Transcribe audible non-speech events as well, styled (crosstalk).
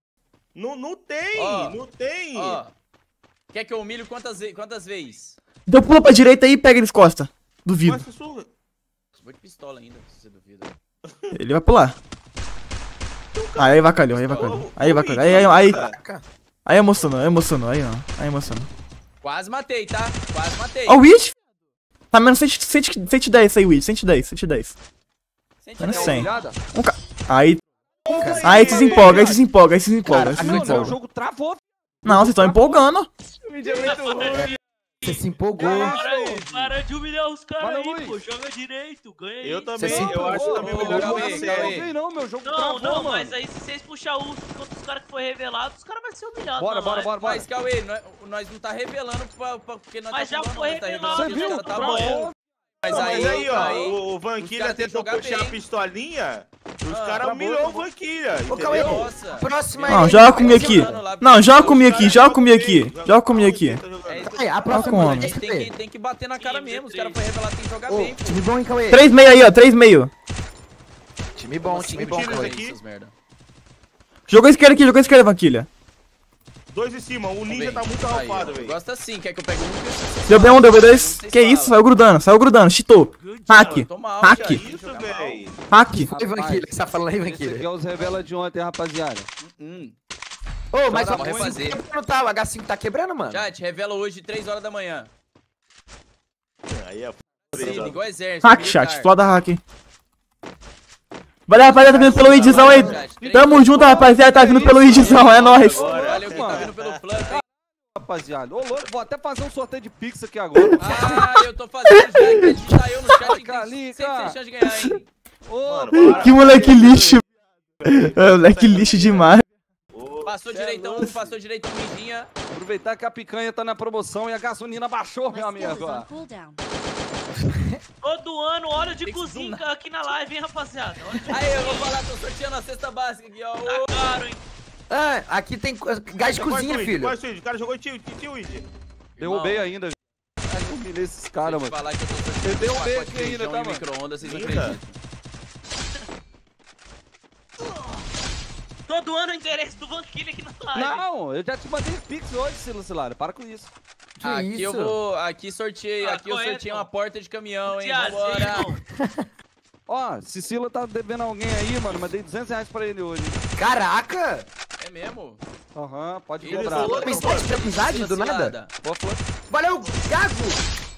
Não, não tem, Ó. não tem. Ó, Quer que eu humilhe quantas, ve quantas vezes? Então pula pra direita aí e pega eles costa. Duvido. Mas sussurra. Vou de pistola ainda, se você duvida. Ele vai pular. Aí vacalhou, aí vacalhou. Aí vacalhou. Aí, aí, aí, aí emocionou, aí emocionou, aí não. Aí emocionou. Quase matei, tá? Quase matei. Ó o Witch! Tá menos 100, 100, 110 aí, Witch. 110, 110. Sente Menos não. 100. Olhada. Aí. Aí aí se empolga, aí se empolga, aí se Meu Deus, o empolga. jogo travou. Não, vocês estão empolgando. Você se empolgou. Para, para de humilhar os caras aí, Luiz. pô. Joga direito, ganha aí. Eu também, se eu acho também o melhor jogo sério. Não, não, meu jogo Não, travou, não, mano. mas aí se vocês puxar o contra os caras que foi revelado, os caras vão ser humilhados. Bora, bora, bora, bora. Mas, Cauê, nós, nós não tá revelando pra, pra- porque nós Mas tá já foi tá revelado, revelando Você viu? tá bom. Mas aí, aí, ó, o, Vanquilha tentou puxar a pistolinha, os Ah, caras travou, humilhou o travou. Vanquilha, Ô, Cauê. Próxima Não, joga comigo aqui. Não, joga comigo aqui, joga comigo aqui. Joga comigo aqui. tá Aí, a Tá próxima com homem. tem, que, tem que bater na cara mesmo. Os três. caras foram revelar, tem que jogar bem, time bom, hein, Cauê? 3 meio aí, ó, 3 meio. Time bom, time bom, Cauê. Jogou esquerda aqui, jogou esquerda, Vanquilha. Dois em cima, o ninja tá muito arrofado, velho. Gosta assim, quer que eu pegue um? Deu bem um, deu bem dois. Vocês Que isso, saiu grudando, saiu grudando, cheatou. Hack, Hack. isso, velho? hack. Oi, Vanquilha, o que tá falando aí, Esse aqui é os revela de ontem, rapaziada. Hum. Ô, mas o refazer. H5 não tá, o H5 tá quebrando, mano? Chat, revela hoje, 3 horas da manhã. Aí é o exército. Hack, chat, exploda hack. Valeu, rapaziada, tá vindo pelo idzão aí. Tamo junto, rapaziada, tá vindo pelo idzão, é nóis. Rapaziada, ô louco, vou até fazer um sorteio de Pix aqui agora. (laughs) Ah, eu tô fazendo já, que a gente saiu no chat, Calica. tem sempre tem chance de ganhar, hein? Ô. Que moleque lixo. É, moleque lixo demais. Passou Cê é direitão, louco. passou direitão, midinha. aproveitar que a picanha tá na promoção e a gasolina baixou, meu amigo. Todo ano, óleo de cozinha aqui na live, hein, rapaziada. Aí, eu vou falar, tô sorteando a cesta básica aqui, ó. Tá caro, hein. Ah, aqui tem gás de é cozinha, filho. Qual é o? O cara jogou tio, tio Twitch. Derrubei ainda. Ai, humilhei esses caras, eu mano. falar que eu tô sorteando Eu dei um pacote beijo de aqui ainda, tá, mano? micro-ondas, vocês não acreditam. Todo ano o endereço do Vanquilha aqui na live. Não, eu já te mandei Pix hoje, Silas Para com isso. Que Aqui isso? eu vou, aqui sorteei, Ah, aqui eu sorteei uma porta de caminhão, hein, vambora. Ó, Cicila tá devendo alguém aí, mano, mas dei 200 reais pra ele hoje. Caraca! Mesmo? Aham, pode Ele cobrar. falou- de amizade, do nada? Boa flor, Valeu, Gago!